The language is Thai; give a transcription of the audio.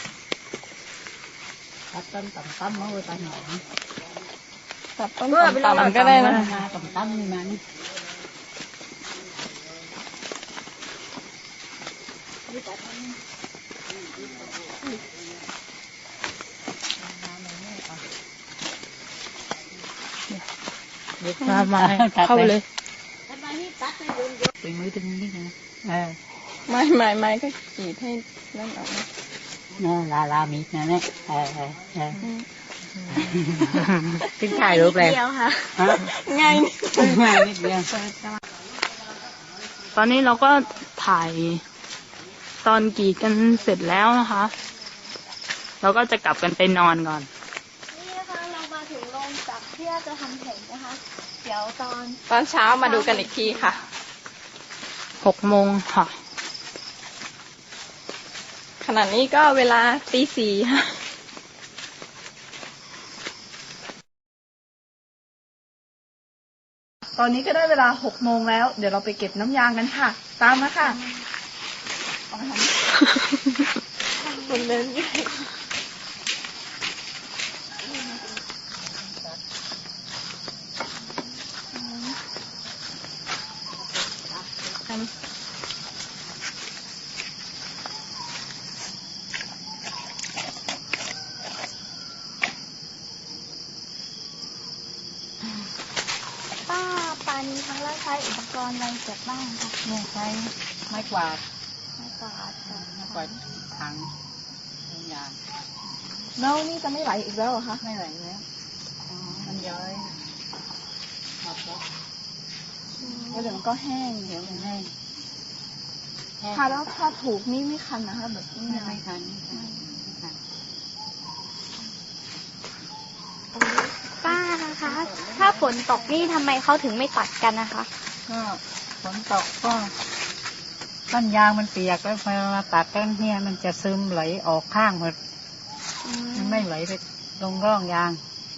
ตัดต้นต่ำต้ำมาไว้ตัดหนอนตัดต้นต่ำๆก็ได้นะมาต่ำต้ำนี่มัน เด็ก มามาเข้าไปเลยเป็นมือตึงนี่นะเออไม่ไม่ไม่ก็กรีดให้นั่นออกนะน่าลาลามีนะเนี่ยเออเออเอออืมขึ้นถ่ายรูปเลยเดียวค่ะฮะง่ายนิดง่ายนิดเดียวตอนนี้เราก็ถ่าย ตอนกรีดกันเสร็จแล้วนะคะ เราก็จะกลับกันไปนอนก่อน นี่นะคะเรามาถึงโรงจักรที่จะทำแผงนะคะ เดี๋ยวตอนตอนเช้ามาดูกันอีกทีค่ะ หกโมงค่ะ ขณะนี้ก็เวลาตีสี่ค่ะตอนนี้ก็ได้เวลาหกโมงแล้ว เดี๋ยวเราไปเก็บน้ำยางกันค่ะ ตามมาค่ะ คนเดินป้าปานี้ทั้งแล้วใช้อุปกรณ์อะไรเก็บบ้างคะเนี่ยใช้ไม้กวาด กวาดกับไม้กวาดถังทุกอย่างแล้วนี่จะไม่ไหลอีกแล้วเหรอคะ ไม่ไหวแล้วมันย้อยหมดแล้วแล้วเดี๋ยวมันก็แห้งเดี๋ยวมันแห้งแห้งค่ะแล้วถ้าถูกนี่ไม่คันนะคะแบบนี้ไม่นะไม่ทันไม่ทันไม่ทันป้านะคะ ถ้าฝนตกนี่ทำไมเขาถึงไม่ตัดกันนะคะ ก็ฝนตกก็ ต้นยางมันเปียกแล้วพอมาตัดต้นเนี่ยมันจะซึมไหลออกข้างหมดมันไม่ไหลไปลงร่องยาง